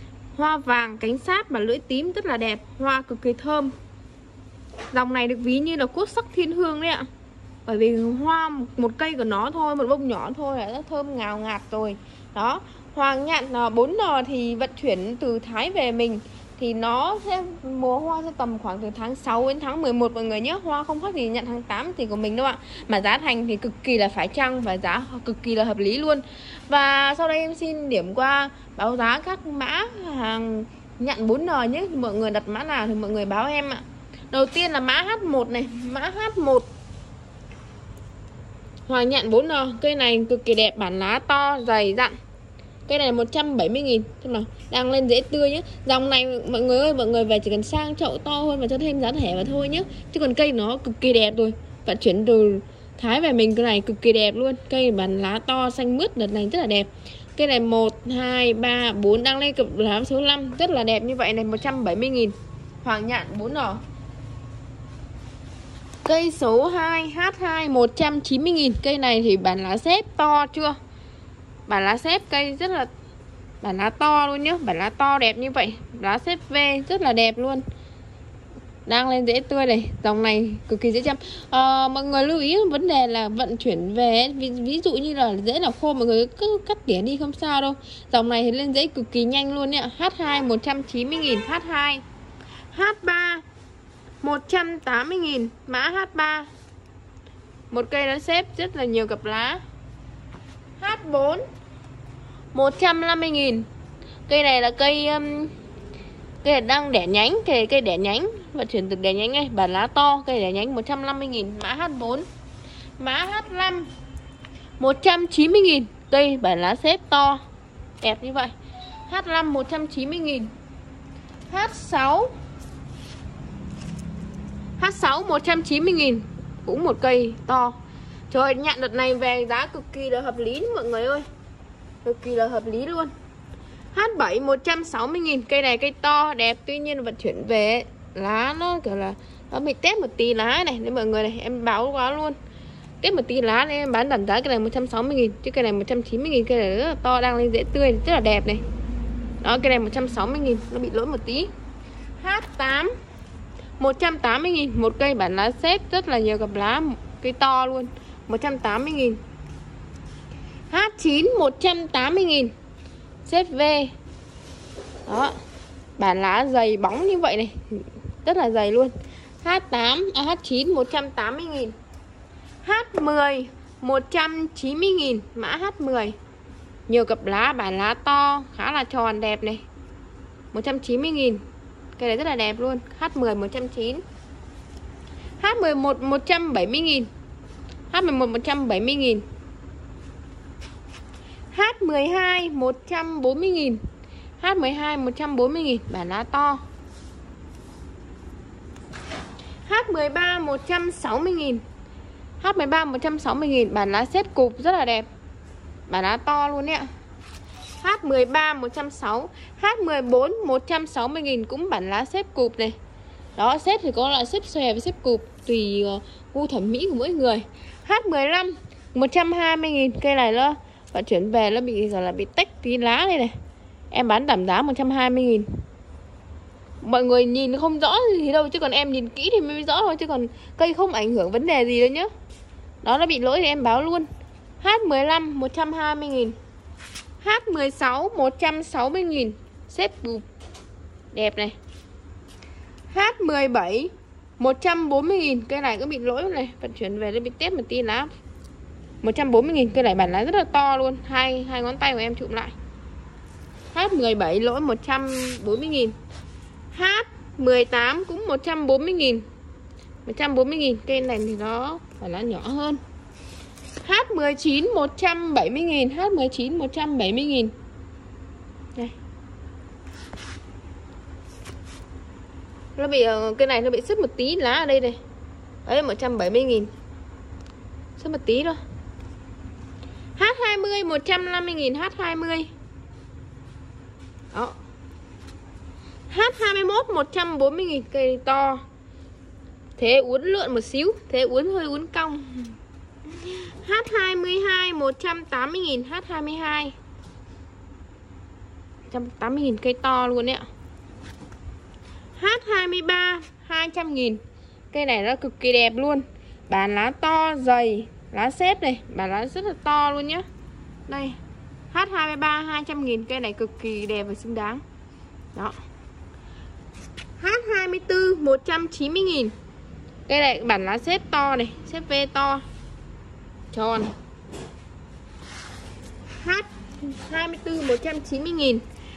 Hoa vàng, cánh sáp và lưỡi tím rất là đẹp, Hoa cực kỳ thơm. Dòng này được ví như là quốc sắc thiên hương đấy ạ. Bởi vì hoa một cây của nó thôi, Một bông nhỏ thôi là rất thơm ngào ngạt rồi. Đó Hoàng nhạn à, 4N thì vận chuyển từ Thái về mình thì nó sẽ mùa hoa sẽ tầm khoảng từ tháng 6 đến tháng 11 mọi người nhé. Hoa không khác gì nhận tháng 8 thì của mình đâu ạ. Mà giá thành thì cực kỳ là phải chăng và giá cực kỳ là hợp lý luôn. Và sau đây em xin điểm qua báo giá các mã hàng nhận 4N nhé. Mọi người đặt mã nào thì mọi người báo em ạ. Đầu tiên là mã H1 này. Mã H1 Hoàng nhận 4N Cây này cực kỳ đẹp, bản lá to, dày dặn. Cây này là 170 nghìn. Xem nào Đang lên dễ tươi nhé Dòng này mọi người ơi Mọi người về chỉ cần sang chậu to hơn Và cho thêm giá thẻ vào thôi nhé Chứ còn cây nó cực kỳ đẹp rồi. Vận chuyển từ Thái về mình cái này cực kỳ đẹp luôn. Cây bản lá to xanh mướt đợt này rất là đẹp. Cây này 1, 2, 3, 4 Đang lên cực lá số 5 Rất là đẹp như vậy này 170 nghìn. Hoàng nhạn 4 đỏ Cây số 2 H2 190 nghìn. Cây này thì bản lá xếp to chưa? Bản lá xếp cây rất là bản lá to luôn nhá bản lá to đẹp như vậy. Lá xếp V rất là đẹp luôn. Đang lên dễ tươi này dòng này cực kỳ dễ chăm à, ờ, mọi người lưu ý vấn đề là vận chuyển về ví, ví dụ như là dễ là khô mọi người cứ cắt tỉa đi không sao đâu. Dòng này thì lên dễ cực kỳ nhanh luôn nhá. H2 190.000 H2 H3 180.000 mã H3 một cây lá xếp rất là nhiều cặp lá. H4 150 nghìn. Cây này là cây um, Cây này đang đẻ nhánh Cây cây đẻ nhánh Và chuyển từ đẻ nhánh này Bản lá to Cây đẻ nhánh 150 nghìn. Mã H4 Mã H5 190 nghìn. Cây bản lá xếp to Đẹp như vậy. H5 190 nghìn. H6 H6 190 nghìn. Cũng một cây to. Trời nhận đợt này về giá cực kỳ là hợp lý mọi người ơi. Cực kỳ là hợp lý luôn. H7 160 nghìn, Cây này cây to, đẹp, Tuy nhiên vận chuyển về lá nó, kiểu là, Nó bị tép một tí lá này, Nên mọi người này, em báo quá luôn. Tép một tí lá này em bán giảm giá cây này 160 nghìn, Chứ cây này 190 nghìn, Cây này rất là to, đang lên dễ tươi, Rất là đẹp này. Đó, cây này 160 nghìn, Nó bị lỗi một tí. H8 180 nghìn, Một cây bản lá xếp, rất là nhiều cặp lá, Cây to luôn. 180.000 H9 180.000 ZV Đó Bản lá dày bóng như vậy này. Rất là dày luôn. H8 à, H9 180.000 H10 190.000 Mã H10 Nhiều cặp lá bản lá to Khá là tròn đẹp này. 190.000 Cây này rất là đẹp luôn. H10 190 H11 170.000 H11 170 nghìn. H12 140 nghìn. H12 140 nghìn. Bản lá to. H13 160 nghìn. H13 160 nghìn. Bản lá xếp cụp rất là đẹp. Bản lá to luôn đấy ạ. H13 160 H14 160 nghìn Cũng bản lá xếp cụp này. Đó xếp thì có loại xếp xòe và xếp cụp Tùy ờ, gu thẩm mỹ của mỗi người. H15 120 nghìn Cây này nó vận chuyển về nó bị rồi là bị tách tí lá đây này. Em bán giảm giá 120 nghìn. Mọi người nhìn không rõ gì đâu Chứ còn em nhìn kỹ thì mới rõ thôi Chứ còn cây không ảnh hưởng vấn đề gì đâu nhá. Đó nó bị lỗi thì em báo luôn. H15 120 nghìn. H16 160 nghìn. Xếp bụp đẹp này. H17 140.000 Cây này có bị lỗi này. Vận chuyển về đây bị test một tí lá 140.000 Cây này bản lá rất là to luôn. Hai hai ngón tay của em chụm lại. H17 lỗi 140.000 H18 cũng 140.000 140.000 Cây này thì nó phải lá nhỏ hơn. H19 170.000 H19 170.000 nghìn Đây nó bị, ờ, cái này nó bị sứt một tí lá ở đây này. Đấy 170 nghìn. Sứt một tí thôi H20 150 nghìn H20 Đó. H21 140 nghìn Cây to. Thế uốn lượn một xíu Thế uốn hơi uốn cong. H22 180 nghìn H22 180 nghìn cây to luôn đấy ạ. 23 200 nghìn. Cây này nó cực kỳ đẹp luôn. Bàn lá to, dày Lá xếp này, bàn lá rất là to luôn nhá. Đây H23 200 nghìn. Cây này cực kỳ đẹp và xứng đáng. Đó. H24 190 nghìn. Cây này bản lá xếp to này Xếp V to. Tròn. H24 190 nghìn.